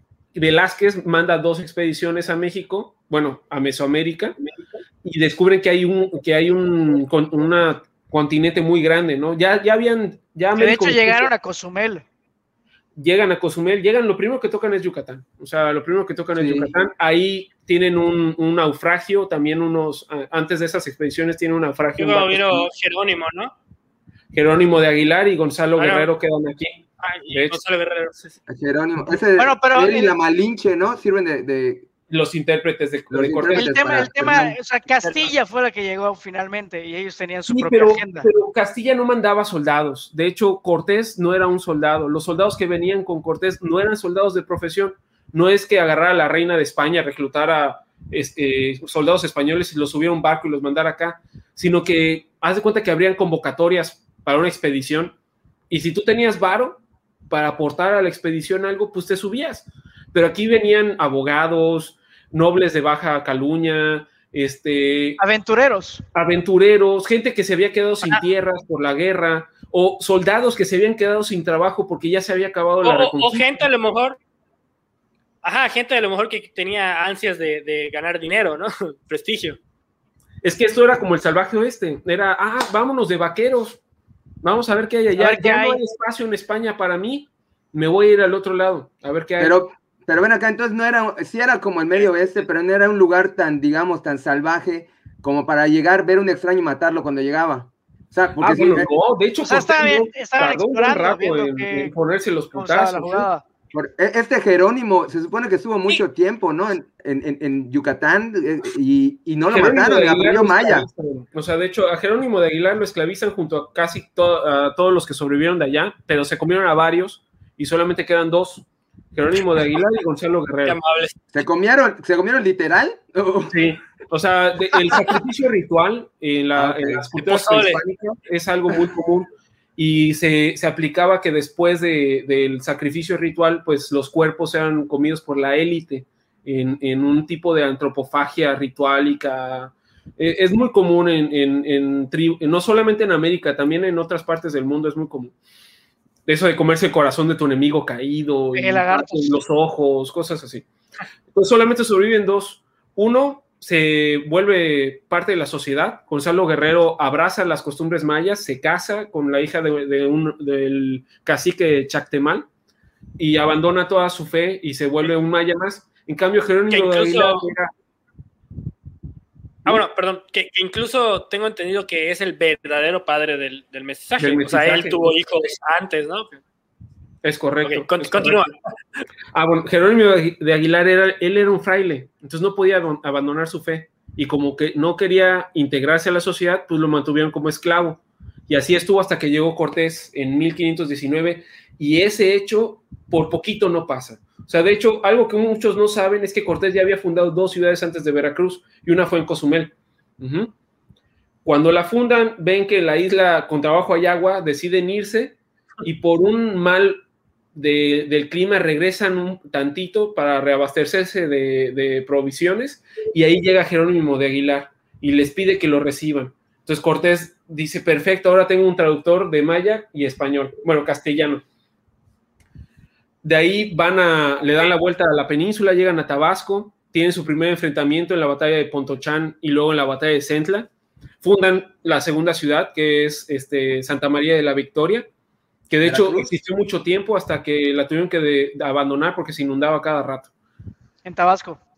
Velázquez manda dos expediciones a México, bueno, a Mesoamérica, y descubren que hay un, que hay un con- una continente muy grande, ¿no? Ya, ya habían, ya de hecho llegaron a Cozumel. llegan a Cozumel, llegan, lo primero que tocan es Yucatán. O sea, lo primero que tocan es. Yucatán. Ahí tienen un, un naufragio, también unos, antes de esas expediciones tienen un naufragio. Luego vino Jerónimo, ¿no? Jerónimo de Aguilar y Gonzalo Ah, no. Guerrero quedan aquí. Gonzalo Guerrero. sí, sí. A Jerónimo. Ese, Bueno, pero él y la Malinche, ¿no? Sirven de, de- Los intérpretes de, Los de Cortés. El tema, el tema, o sea, Castilla fue la que llegó finalmente y ellos tenían su Sí, propia pero, agenda. pero Castilla no mandaba soldados. De hecho, Cortés no era un soldado. Los soldados que venían con Cortés no eran soldados de profesión. No es que agarrara a la reina de España, reclutara este, soldados españoles y los subiera a un barco y los mandara acá, sino que haz de cuenta que habrían convocatorias para una expedición y si tú tenías varo para aportar a la expedición algo, pues te subías. Pero aquí venían abogados, nobles de baja caluña, este, Aventureros. aventureros, gente que se había quedado sin Ajá. tierras por la guerra, o soldados que se habían quedado sin trabajo porque ya se había acabado O, la o- o reconquista. gente a lo mejor. Ajá, gente a lo mejor que tenía ansias de, de ganar dinero, ¿no? Prestigio. Es que esto era como el salvaje oeste, era, ah, vámonos de vaqueros, vamos a ver qué hay allá, ver ya no hay. hay espacio en España para mí, me voy a ir al otro lado, a ver qué hay. Pero, pero ven acá, entonces no era, sí era como el medio oeste, pero no era un lugar tan, digamos, tan salvaje como para llegar, ver un extraño y matarlo cuando llegaba. O sea, porque Ah, sí, bueno, no, de hecho, O sea, estaba bien- no estaban tardó un buen explorando, rato en, que- en ponerse los ¿Cómo estaba putazos. ¿eh? e- este Jerónimo se supone que estuvo mucho tiempo, ¿no? En, en- en- en Yucatán eh, y, y no lo Jerónimo mataron, de le Maya. O sea, de hecho, a Jerónimo de Aguilar lo esclavizan junto a casi to- a todos los que sobrevivieron de allá, pero se comieron a varios y solamente quedan dos: Jerónimo de Aguilar y Gonzalo Qué Guerrero. amables. ¿Se comieron, se comieron literal? Sí, o sea, de- el sacrificio ritual en, la- Ah, ok. en las culturas prehispánicas es algo muy común y se, se aplicaba que después de- del sacrificio ritual, pues los cuerpos eran comidos por la élite en, en un tipo de antropofagia rituálica. Eh, Es muy común en, en, en no solamente en América, también en otras partes del mundo es muy común. Eso de comerse el corazón de tu enemigo caído, y El lagarto. los ojos, cosas así. Pues solamente sobreviven dos. Uno se vuelve parte de la sociedad. Gonzalo Guerrero abraza las costumbres mayas, se casa con la hija de, de un, del cacique Chactemal y abandona toda su fe y se vuelve un maya más. En cambio, Jerónimo de Aguilar era- Ah, bueno, perdón, que, que incluso tengo entendido que es el verdadero padre del, del. Del O sea, él tuvo hijos antes, ¿no? es correcto. Ok, con- es continúa. correcto. Ah, bueno, Jerónimo de Aguilar era, él era un fraile, entonces no podía abandonar su fe. Y como que no quería integrarse a la sociedad, pues lo mantuvieron como esclavo. Y así estuvo hasta que llegó Cortés en 1519. Y ese hecho, por poquito no pasa. O sea, de hecho, algo que muchos no saben es que Cortés ya había fundado dos ciudades antes de Veracruz y una fue en Cozumel. Cuando la fundan, ven que en la isla con trabajo hay agua, deciden irse y por un mal del clima regresan un tantito para reabastecerse de, de, provisiones y ahí llega Jerónimo de Aguilar y les pide que lo reciban. Entonces Cortés dice, perfecto, ahora tengo un traductor de maya y español, bueno, castellano. De ahí van a, le dan la vuelta a la península, llegan a Tabasco, tienen su primer enfrentamiento en la batalla de Pontochán y luego en la batalla de Centla. Fundan la segunda ciudad, que es este, Santa María de la Victoria, que de hecho existió mucho tiempo hasta que la tuvieron que de, abandonar porque se inundaba cada rato. En Tabasco.